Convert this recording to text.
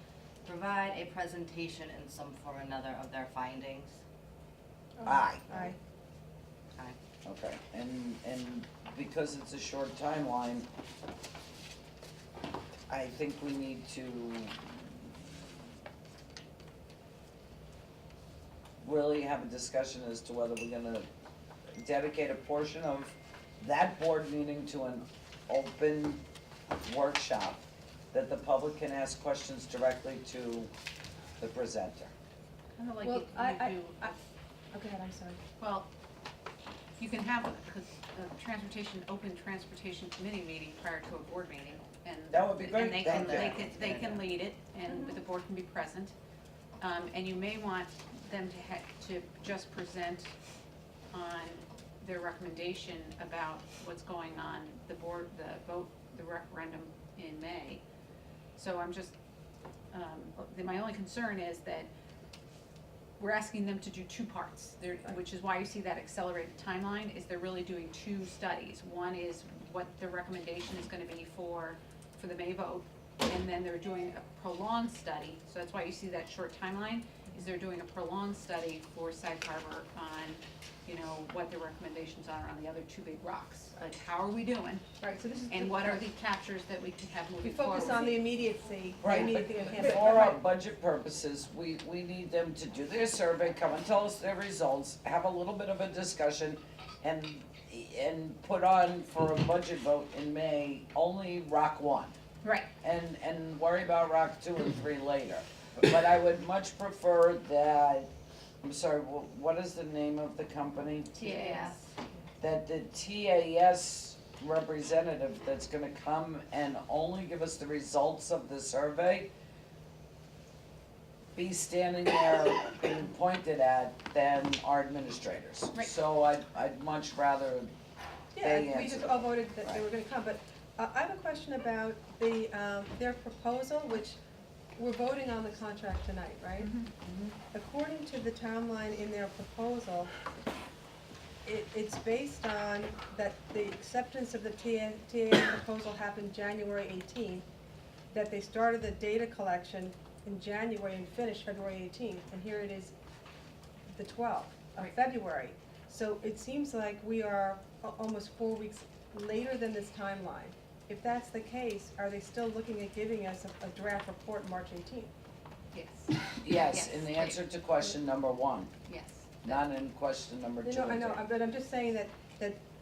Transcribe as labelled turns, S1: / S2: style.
S1: provide a presentation in some form or another of their findings?
S2: Aye.
S3: Aye.
S1: Okay.
S2: Okay, and, and because it's a short timeline, I think we need to really have a discussion as to whether we're gonna dedicate a portion of that board meeting to an open workshop that the public can ask questions directly to the presenter.
S4: Kind of like
S3: Well,
S4: you-
S3: I- I-
S4: you do,
S3: I- Oh, go ahead, I'm sorry.
S4: well, you can have a, a transportation, open transportation committee meeting prior to a board meeting and.
S2: That would be great,
S4: And they can,
S2: thank
S4: they
S2: you.
S4: can, they can lead it and the board can be present. Um, and you may want them to ha- to just present on their recommendation about what's going on, the board, the vote, the referendum in May. So I'm just, um, the- my only concern is that we're asking them to do two parts, there, which is why you see that accelerated timeline, is they're really doing two studies. One is what the recommendation is gonna be for, for the May vote, and then they're doing a prolonged study, so that's why you see that short timeline, is they're doing a prolonged study for Sag Harbor on, you know, what the recommendations are on the other two big rocks. Like, how are we doing,
S3: Right, so this is.
S4: and what are the captures that we can have
S3: We
S4: moving forward?
S3: focus on the immediacy, the
S2: Right,
S3: immediate thing
S2: but-
S3: at hand,
S2: but
S3: but-
S2: for our budget purposes, we, we need them to do their survey, come and tell us their results, have a little bit of a discussion, and, and put on for a budget vote in May, only rock one,
S4: Right,
S2: and, and worry about rock two and three later. But I would much prefer that, I'm sorry, wh- what is the name of the company?
S4: TAS.
S2: that the TAS representative that's gonna come and only give us the results of the survey be standing there being pointed at than our administrators.
S4: Right.
S2: So I'd, I'd much rather,
S3: Yeah,
S2: they
S3: we
S2: answer
S3: just
S2: it.
S3: all voted that they were gonna come, but uh, I have a question about the, um, their proposal, which we're voting on the contract tonight, right? According to the timeline in their proposal, it, it's based on that the acceptance of the TA, TA proposal happened January eighteenth, that they started the data collection in January and finished February eighteenth, and here it is the twelfth of
S4: Right.
S3: February. So it seems like we are a- almost four weeks later than this timeline. If that's the case, are they still looking at giving us a, a draft report March eighteenth?
S4: yes,
S2: yes,
S4: Yes,
S2: in the
S4: great.
S2: answer to question number one,
S4: yes.
S2: not in question number two
S3: No, I
S2: and
S3: know,
S2: three.
S3: but I'm just saying that, that